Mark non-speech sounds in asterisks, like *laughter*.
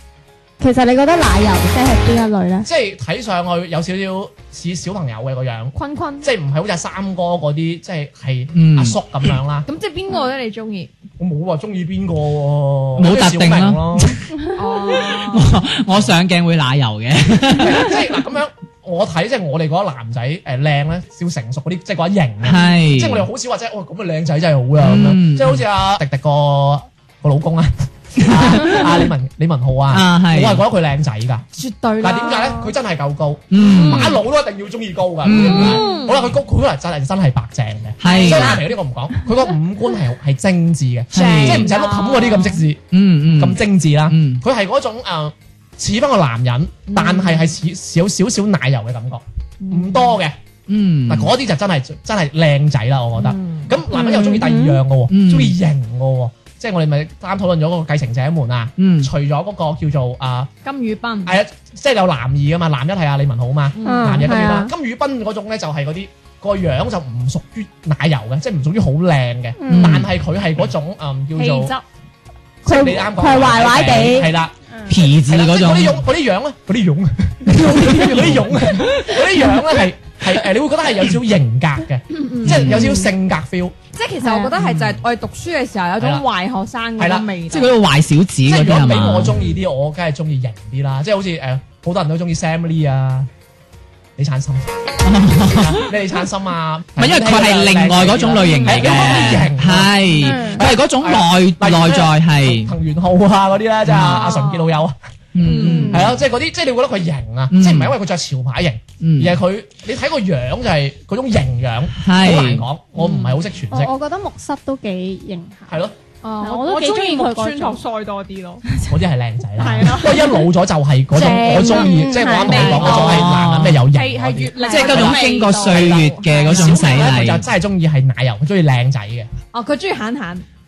其實你覺得奶油即係邊一類咧？即係睇上去有少少似小朋友嘅個樣，坤坤，即係唔係好似阿三哥嗰啲，即係係嗯阿叔咁樣啦。咁即係邊個咧？你中意？我冇話中意邊個喎，冇特定小啦明咯， *laughs* 哦， *laughs* 我上鏡會奶油嘅。 *laughs* 即係嗱咁樣，我睇即係我哋嗰個男仔誒靚咧，少成熟嗰啲，即係嗰一型啊係，即係我哋好少話即係，哦咁嘅靚仔真係好啊咁樣，嗯即係好似阿迪迪個個老公 *laughs* 啊，阿李文李文浩啊，啊我係係覺得佢靚仔㗎。絕對啦。但係點解咧？佢真係夠高，嗯馬佬都一定要中意高㗎。嗯好啦，佢高，佢可能真係真係白淨嘅，係所以拉明嗰啲我唔講。佢個五官係係精緻嘅， *laughs* 即係係唔使碌冚嗰啲咁精嗯緻嗯咁精緻啦。嗯佢係嗰種誒似翻個男人，但係係似少少少奶油嘅感覺，唔多嘅。嗯嗱，嗰啲就真係真係靚仔啦，我覺得。嗯咁男人又中意第二樣嘅喎，嗯中意型嘅喎，即係我哋咪啱討論咗嗰個繼承者們啊，嗯除咗嗰個叫做啊。金宇彬，係啊，即係有男二噶嘛，男一係阿李文浩嘛，嗯男嗯，一金宇係啊彬，，金宇彬嗰種咧就係嗰啲個樣就唔屬於奶油嘅，即係唔屬於好靚嘅，嗯但係佢係嗰種嗯叫氣做質，即係你啱講佢係壞壞地係啦，皮子係啦，即嗰係嗰種啲樣嗰啲樣咧，嗰啲樣 *laughs* 啊嗰啲樣啊嗰啲樣咧係係誒，你會覺得係有少少型格嘅，嗯即係有少少性格 feel，即係其實我覺得係就係我哋讀書嘅時候有種壞學係生嗰啦種味即道係。嗰個壞小子即係嗰如啲係果俾嘛？我中意啲，我梗係中意型啲啦，即係好似誒好多人都中意 Sam Lee 啊，李燦 *laughs* 森。你哋產心啊？唔係因為佢係另外嗰種類型嚟係嗰種嘅，型啊係嗯佢係嗰種內例如內在係藤原浩啊嗰啲咧，即係阿阿純潔老友啊，嗯係咯，即係嗰啲，即係你會覺得佢型啊，嗯即係唔係因為佢着潮牌型，嗯，而係佢你睇個樣就係嗰種型樣，係哦好難講，我唔係好識詮釋，我我覺得木室都幾型下。係咯，哦我都幾鍾鍾意佢嗰種木村拓哉多啲咯。嗰啲係靚仔啦係咯，不過一老咗就係嗰種啊正我中意，即係我啱同你講嗰種哦係男人咩有型係嗰係啲越。靚即係嗰種經過歲月嘅嗰種小洗朋友咧佢就禮。真係中意係奶油，佢中意靚仔啊嘅，哦，佢中意閒閒，